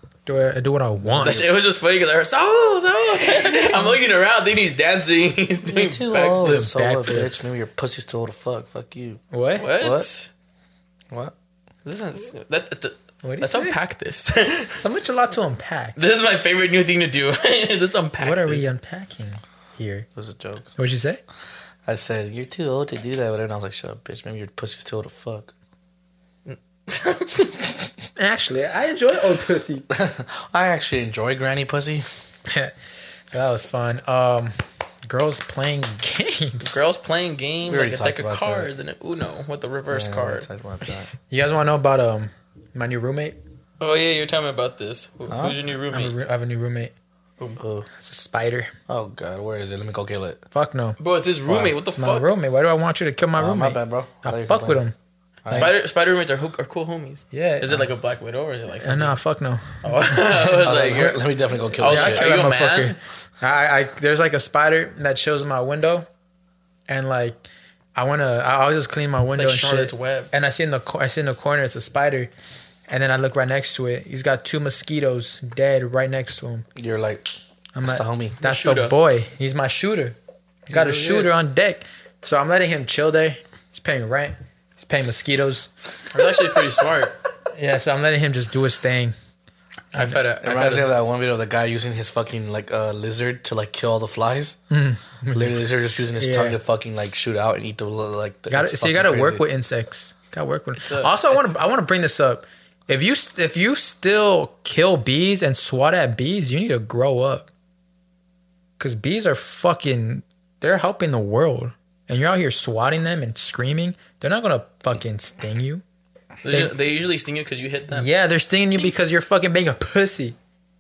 Do I, I do what I want. That shit- it was just funny because I heard so so. I'm looking around, thinking he's dancing. He's doing backflips. doing so what, backflips. bitch. Maybe your pussy's too old to fuck. Fuck you. What? What? What? What? This is that. that, that What'd he Let's say? unpack this. this So much a lot to unpack. is my favorite new thing to do. Let's unpack. What are this. we unpacking here? It was a joke. What'd you say? I said you're too old to do that. Whatever. And I was like, shut up, bitch. Maybe your pussy's too old to fuck. Actually, I enjoy old pussy. I actually enjoy granny pussy. so that was fun. Um, girls playing games. Girls playing games We like already a deck talked of about cards and an Uno with the reverse Yeah, card. I talked about that. You guys want to know about um my new roommate? Oh yeah, you're telling me about this. Who, Huh? Who's your new I'm a roommate? roo- I have a new roommate. Oh, It's a spider. oh God, where is it? Let me go kill it. Fuck no. Bro, it's his roommate. What the My fuck? roommate. Why do I want you to kill my Oh, roommate? my bad, bro. I thought you I were Oh, fuck with complaining. him. Spider Spider roommates are, hook, are cool homies. Yeah. Is it like a Black Widow or is it like? Uh, Something? nah, fuck no. I was I was like, like, you're- let me definitely go kill I this was shit. Oh, like, Kill Are you that a motherfucker. man? I, I there's like a spider that shows in my window, and like I wanna I, I was just clean my window and Charlotte's shit, Web. and I see in the cor- I see in the corner it's a spider, and then I look right next to it. He's got two mosquitoes dead right next to him. You're like, I'm that's like, the homie. that's shooter. the boy. He's my shooter. got a really shooter is. on deck, so I'm letting him chill there. He's paying rent. He's paying mosquitoes. It's actually pretty smart. Yeah, so I'm letting him just do his thing. I've had a. It I've had reminds me a of that one video of the guy using his fucking like uh, lizard to like kill all the flies. Literally, lizard just using his Hmm. Yeah. tongue to fucking like shoot out and eat the li- like. The, Got it's to So you got fucking to work crazy. with insects. Got to work with. a- also, I want to I want to bring this up. If you st- if you still kill bees and swat at bees, you need to grow up. Cause bees are fucking. They're helping the world, and you're out here swatting them and screaming. They're not gonna fucking sting you. they, usu- they usually sting you because you hit them. Yeah, they're stinging you because you're fucking being a pussy.